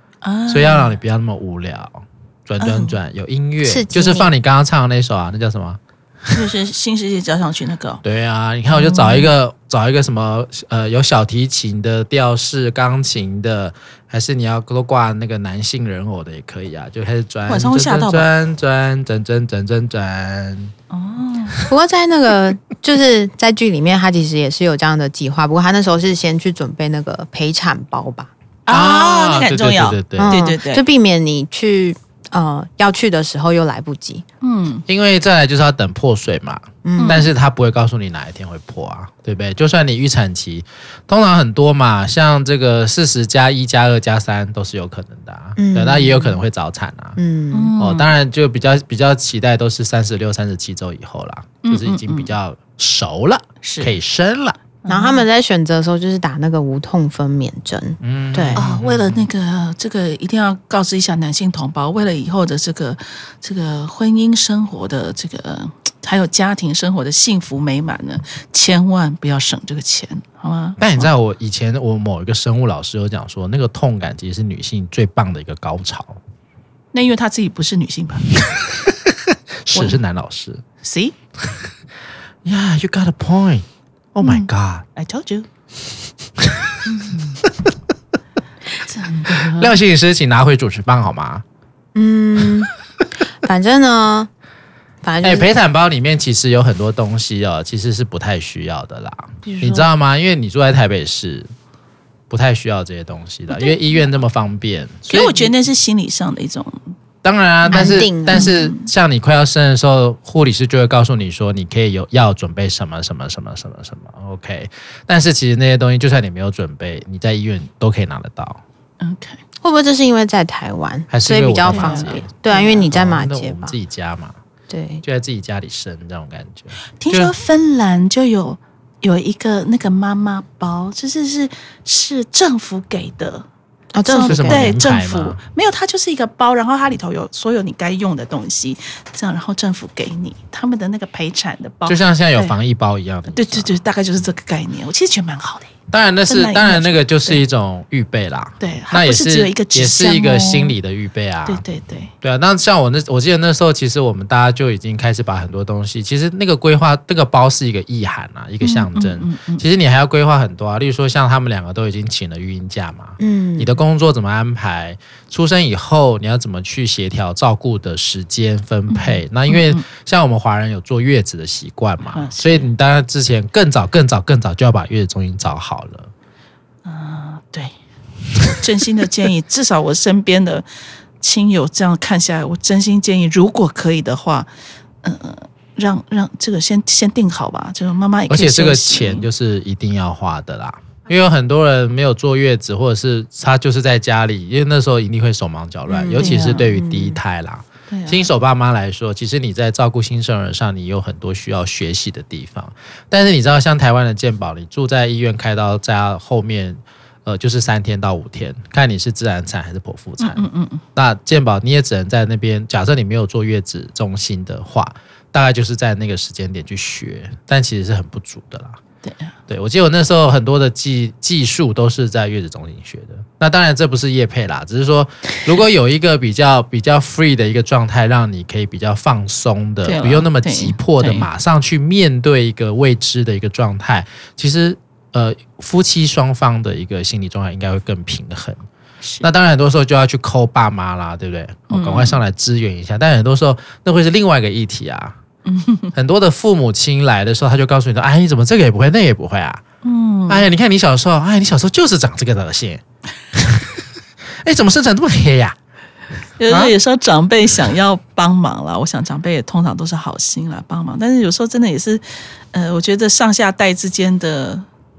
啊所以要让你不要那么无聊。转转转，有音乐刺激，就你是放你刚刚唱的那首啊，那叫什么？就是新世界交响曲那个哦对啊，你看我就找一嗯个、找一个什么呃，有小提琴的、调式、钢琴的，还是你要都挂那个男性人偶的也可以啊，就开始转，晚上会吓到吧转转转转转转转，哦，不过在那个 就是在剧里面，他其实也是有这样的计划，不过他那时候是先去准备那个陪产包吧，啊，那个很对重要对，对对对嗯对对对就避免你去呃要去的时候又来不及。嗯，因为再来就是要等破水嘛，嗯但是他不会告诉你哪一天会破啊，对不对？就算你预产期，通常很多嘛，像这个四十加一加二加三都是有可能的、啊，嗯对，那也有可能会早产啊，嗯，哦，当然就比较比较期待都是三十六、三十七周以后啦，嗯就是已经比较熟了，是可以生了。然后他们在选择的时候就是打那个无痛分娩针，嗯，对哦啊、为了那个这个一定要告知一下男性同胞，为了以后的这个这个婚姻生活的这个还有家庭生活的幸福美满呢，千万不要省这个钱，好吗？但你知道，我以前我某一个生物老师有讲说，那个痛感其实是女性最棒的一个高潮。那因为他自己不是女性吧是是男老师？See, ，Yeah, you got a point. Oh 嗯 my god！、 I told you 真的，廖心理师，请拿回主持棒好吗？嗯，反正呢，反哎、正就是陪产包里面其实有很多东西哦，其实是不太需要的啦，比如说你知道吗？因为你住在台北市，不太需要这些东西的，因为医院这么方便。可所以是我觉得那是心理上的一种，当然啊，但安定啊是但是像你快要生的时候，护理师就会告诉你说，你可以有要准备什么什么什么什么什么，OK。但是其实那些东西，就算你没有准备，你在医院都可以拿得到。 OK，会不会这是因为在台湾，还是所因以为比我在较马方街便？对啊，因为你在马哦街那我吧们自？己家嘛，对，就在自己家里生这种感觉。听说芬兰就有有一个那个妈妈包，就是是是政府给的，哦，政府是什么给对名牌政吗府没有，它就是一个包，然后它里头有所有你该用的东西，这样然后政府给你他们的那个陪产的包就，像现在有哦对防疫包一样的，对对对，大概就是这个概念。我其实觉得蛮好的，当然那真是的应该当然那个就是对一种预备啦，对它那也不是只有一个纸也是箱一个哦心理的预备啊，对对对，对啊，那像我那，我记得那时候，其实我们大家就已经开始把很多东西，其实那个规划，这个包是一个意涵啊，一个象征。嗯嗯其实你还要规划很多啊，例如说像他们两个都已经请了育婴假嘛，嗯你的工作怎么安排？出生以后你要怎么去协调照顾的时间分配？那因为像我们华人有坐月子的习惯嘛，嗯是所以你当然之前更早、更早、更早就要把月子中心找好了。嗯对，真心的建议，至少我身边的亲友这样看下来，我真心建议，如果可以的话，嗯、呃，让让这个先先定好吧，这个妈妈也可而以且这休个息钱就是一定要花的啦，因为有很多人没有坐月子，或者是他就是在家里，因为那时候一定会手忙脚乱，嗯尤其是对啊对于第一胎啦。对啊新手爸妈来说，其实你在照顾新生儿上，你有很多需要学习的地方。但是你知道，像台湾的健保，你住在医院开刀家后面，呃，就是三天到五天，看你是自然产还是剖腹产。嗯嗯嗯，那健保你也只能在那边，假设你没有坐月子中心的话，大概就是在那个时间点去学，但其实是很不足的啦。对啊。对，我记得我那时候很多的技技术都是在月子中心学的。那当然这不是业配啦，只是说如果有一个比较比较 free 的一个状态，让你可以比较放松对的，啦不用那么急迫的对对马上去面对一个未知的一个状态，其实呃夫妻双方的一个心理状态应该会更平衡。是嗯那当然，很多时候就要去抠爸妈啦，对不对？哦，赶快上来支援一下。但很多时候，那会是另外一个议题啊。很多的父母亲来的时候，他就告诉你说：“哎，你怎么这个也不会，那个也不会啊？嗯，哎呀，你看你小时候，哎，你小时候就是长这个德性， 哎，怎么生长这么黑呀、有时候有时候长辈想要帮忙啦，我想长辈也通常都是好心啦帮忙，但是有时候真的也是，呃，我觉得上下代之间的